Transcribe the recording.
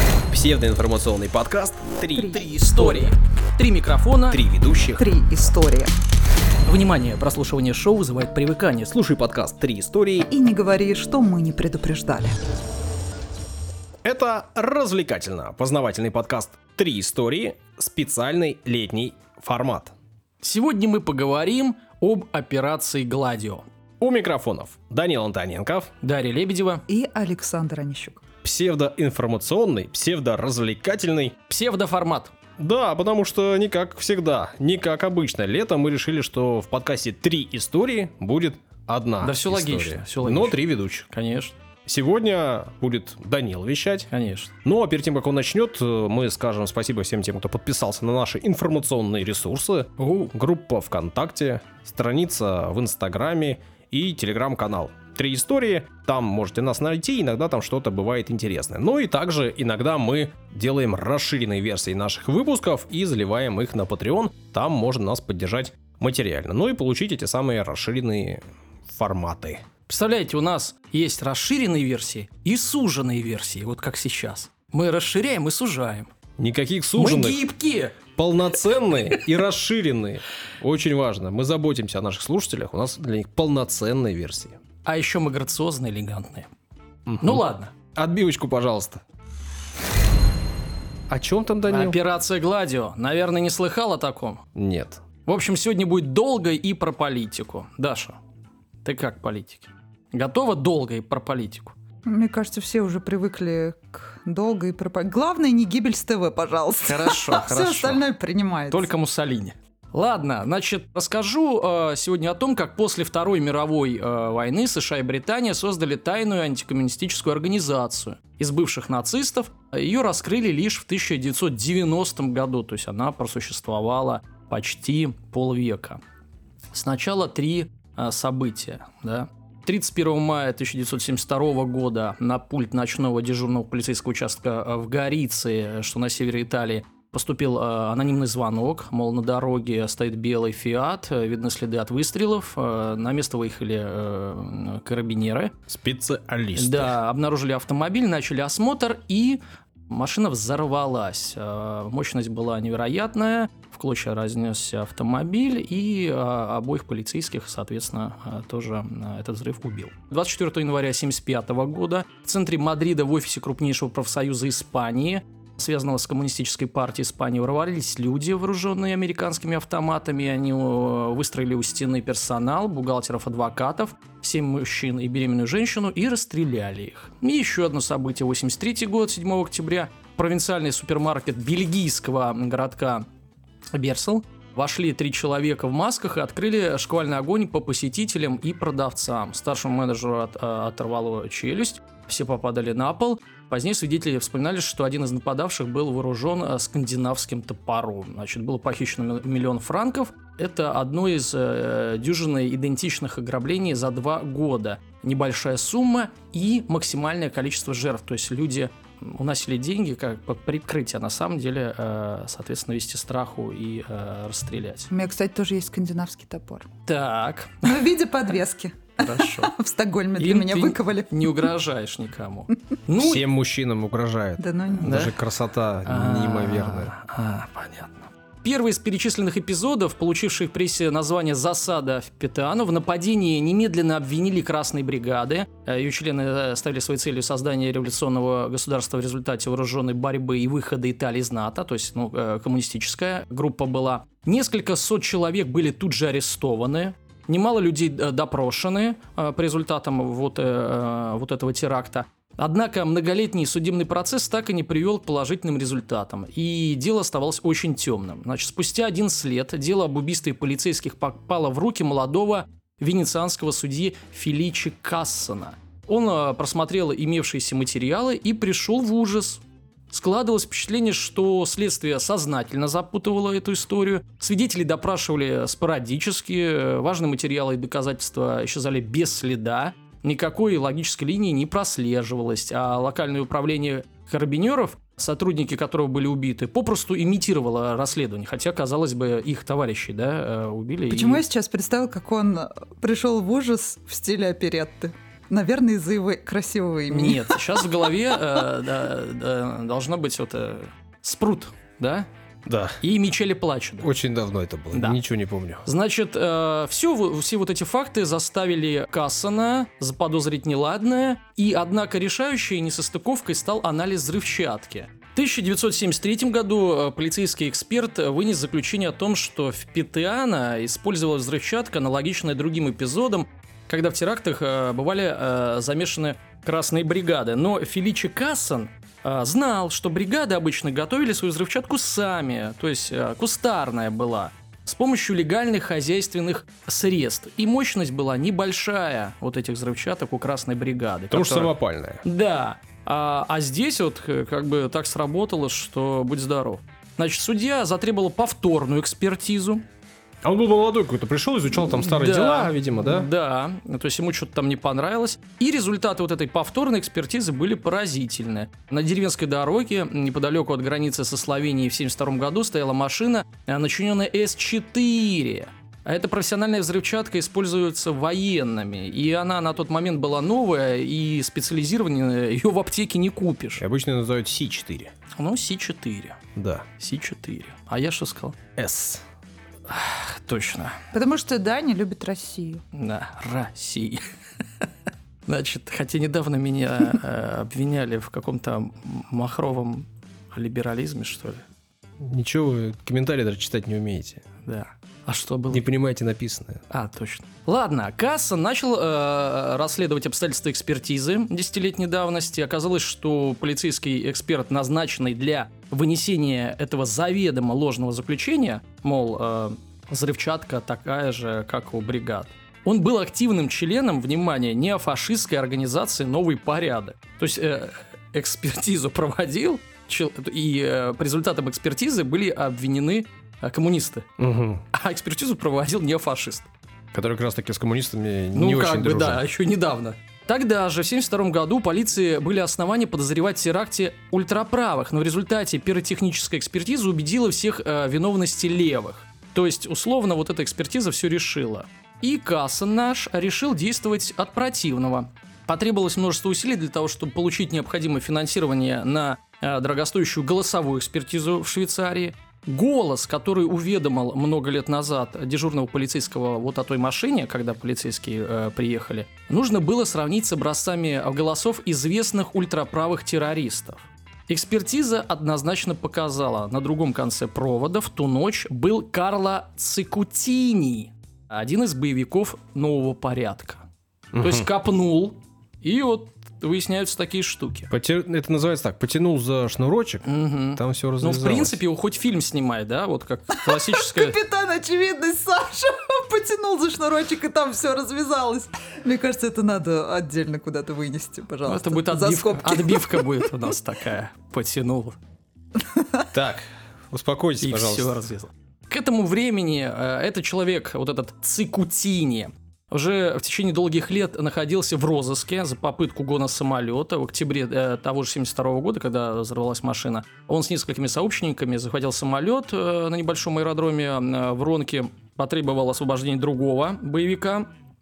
псевдоинформационный подкаст «Три, Три истории. Три микрофона. Три ведущих». Три истории. Внимание, прослушивание шоу вызывает привыкание. Слушай подкаст Три истории. И не говори, что мы не предупреждали. Это развлекательно познавательный подкаст «Три истории». Специальный летний формат. Сегодня мы поговорим об операции «Гладио». У микрофонов Данил Антоненков, Дарья Лебедева. И Александр Онищук. псевдоинформационный, псевдоразвлекательный. Псевдоформат. Да, потому что не как всегда, не как обычно. Летом мы решили, что в подкасте «Три истории» будет одна Да всё история. логично, Но логично. три ведущих. Конечно, Сегодня будет Данил вещать. конечно. Ну а перед тем, как он начнет, мы скажем спасибо всем тем, кто подписался на наши информационные ресурсы. У, Группа ВКонтакте, страница в Инстаграме и Телеграм-канал. Три истории, там можете нас найти, иногда там что-то бывает интересное. Ну и также иногда мы делаем расширенные версии наших выпусков и заливаем их на Patreon, там можно нас поддержать материально. Ну и получить эти самые расширенные форматы. Представляете, у нас есть расширенные версии и суженные версии, вот как сейчас. Мы расширяем и сужаем. Никаких Мы суженных, гибкие. Полноценные и расширенные. Очень важно. Мы заботимся о наших слушателях, у нас для них полноценные версии. А еще мы грациозные, элегантные. Ну ладно. Отбивочку, пожалуйста. О чем там, Данил? Операция «Гладио». Наверное, не слыхал о таком? Нет. В общем, сегодня будет долго и про политику. Даша, ты как к политике? Готова долго и про политику? Мне кажется, все уже привыкли к долгой пропаганде. Главное, не гибель с ТВ, пожалуйста. Хорошо, Все хорошо. остальное принимается. Только Муссолини. Ладно, значит, расскажу э, сегодня о том, как после Второй мировой э, войны США и Британия создали тайную антикоммунистическую организацию. Из бывших нацистов ее раскрыли лишь в 1990 году, то есть она просуществовала почти полвека. Сначала три э, события, да. 31 мая 1972 года на пульт ночного дежурного полицейского участка э, в Горице, что на севере Италии, поступил э, анонимный звонок, мол, на дороге стоит белый Фиат, э, видны следы от выстрелов, на место выехали карабинеры. Специалисты. Да, обнаружили автомобиль, начали осмотр, и машина взорвалась. Э, Мощность была невероятная, в клочья разнесся автомобиль, и э, обоих полицейских, соответственно, э, тоже этот взрыв убил. 24 января 1975 года в центре Мадрида в офисе крупнейшего профсоюза Испании связанного с коммунистической партией Испании, ворвались люди, вооруженные американскими автоматами. Они э, выстроили у стены персонал, бухгалтеров, адвокатов, семь мужчин и беременную женщину и расстреляли их. И еще одно событие. 83 год, 7 октября. Провинциальный супермаркет бельгийского городка Берсел. Вошли три человека в масках и открыли шквальный огонь по посетителям и продавцам. Старшему менеджеру от- э, оторвало челюсть, все попадали на пол. Позднее свидетели вспоминали, что один из нападавших был вооружен э, скандинавским топором. Значит, было похищено ми- миллион франков. Это одно из э, дюжины идентичных ограблений за два года. Небольшая сумма и максимальное количество жертв. То есть люди уносили деньги как под прикрытие, а на самом деле, э, соответственно, вести страху и э, расстрелять. У меня, кстати, тоже есть скандинавский топор. Так, Но в виде подвески. Хорошо. В Стокгольме для меня выковали. Не угрожаешь никому. Ну, Всем мужчинам угрожает. Да ну? Даже красота неимоверная. А, понятно. Первый из перечисленных эпизодов, получивший в прессе название «Засада в Петану», в нападении немедленно обвинили красные бригады. Э, Ее члены э, ставили своей целью создание революционного государства в результате вооруженной борьбы и выхода Италии из НАТО, то есть ну, э, коммунистическая группа была. Несколько сот человек были тут же арестованы. Немало людей э, допрошены э, по результатам вот, э, вот этого теракта. Однако многолетний судебный процесс так и не привел к положительным результатам, и дело оставалось очень темным. Значит, спустя 11 лет дело об убийстве полицейских попало в руки молодого венецианского судьи Феличи Кассона. Он просмотрел имевшиеся материалы и пришел в ужас. Складывалось впечатление, что следствие сознательно запутывало эту историю. Свидетелей допрашивали спорадически, э, важные материалы и доказательства исчезали без следа. Никакой логической линии не прослеживалось, а локальное управление карабинеров, сотрудники которого были убиты, попросту имитировало расследование, хотя, казалось бы, их товарищи да, э, убили. Почему и- я сейчас представил, как он пришел в ужас в стиле оперетты? Наверное, из-за его красивого имени. Нет, сейчас в голове э, да, да, должно быть вот э, спрут, да? Да. И Мичели Плачет. Очень давно это было. Да. Ничего не помню. Значит, э, все, все вот эти факты заставили Кассона заподозрить неладное, и однако решающей несостыковкой стал анализ взрывчатки. В 1973 году э, полицейский эксперт вынес заключение о том, что в Питеана использовалась взрывчатка, аналогичная другим эпизодам, когда в терактах э, бывали э, замешаны красные бригады. Но Феличи Кассон э, знал, что бригады обычно готовили свою взрывчатку сами, то есть э, кустарная была, с помощью легальных хозяйственных средств. И мощность была небольшая вот этих взрывчаток у красной бригады. Потому что которая- самопальная. да. А, а здесь вот э, как бы так сработало, что будь здоров. Значит, судья затребовала повторную экспертизу. А он был молодой какой-то, пришел, изучал там старые Да. дела, видимо, да? Да. То есть ему что-то там не понравилось. И результаты вот этой повторной экспертизы были поразительны. На деревенской дороге, неподалеку от границы со Словенией в 1972 году, стояла машина, э, начиненная С-4. А эта профессиональная взрывчатка используется военными. И она на тот момент была новая, и специализированная, ее в аптеке не купишь. И обычно называют Си-4. Ну, Си-4. Да. Си-4. А я что сказал? С. Точно. Потому что Даня любит Россию. Да, Россия. Значит, хотя недавно меня э, обвиняли в каком-то махровом либерализме, что ли. Ничего, вы комментарии даже читать не умеете. Да. А что было? Не понимаете написанное. А, точно. Ладно, Касса начал э, расследовать обстоятельства экспертизы десятилетней давности. Оказалось, что полицейский эксперт, назначенный для вынесения этого заведомо ложного заключения, мол, э, взрывчатка такая же, как у бригад, он был активным членом, внимание, неофашистской организации «Новый порядок». То есть э, экспертизу проводил, и э, по результатам экспертизы были обвинены э, коммунисты. Угу. А экспертизу проводил неофашист. Который как раз таки с коммунистами Ну, не как очень бы, дружил. да, еще недавно. Тогда же, в 1972 году, полиции были основания подозревать в теракте ультраправых, но в результате пиротехническая экспертиза убедила всех э, виновности левых. То есть, условно, вот эта экспертиза все решила. И Кассен наш решил действовать от противного. Потребовалось множество усилий для того, чтобы получить необходимое финансирование на э, дорогостоящую голосовую экспертизу в Швейцарии. Голос, который уведомил много лет назад дежурного полицейского вот о той машине, когда полицейские э, приехали, нужно было сравнить с образцами голосов известных ультраправых террористов. Экспертиза однозначно показала, на другом конце провода в ту ночь был Карло Цикутини, один из боевиков нового порядка. То есть копнул, и вот выясняются такие штуки. Поте- Это называется так, потянул за шнурочек, Мгм. там все Ну, развязалось. в принципе, его хоть фильм снимай, да, вот как классическая... Капитан Очевидность Саша потянул за шнурочек, и там все развязалось. Мне кажется, это надо отдельно куда-то вынести, Ну, пожалуйста. Это будет отбивка, отбивка будет у нас такая. Потянул. Так, успокойтесь, И пожалуйста. все развязал. К этому времени э, этот человек, вот этот Цикутини, уже в течение долгих лет находился в розыске за попытку гона самолета в октябре э, того же 72 года, когда взорвалась машина. Он с несколькими сообщниками захватил самолет э, на небольшом аэродроме э, в Ронке, потребовал освобождения другого боевика,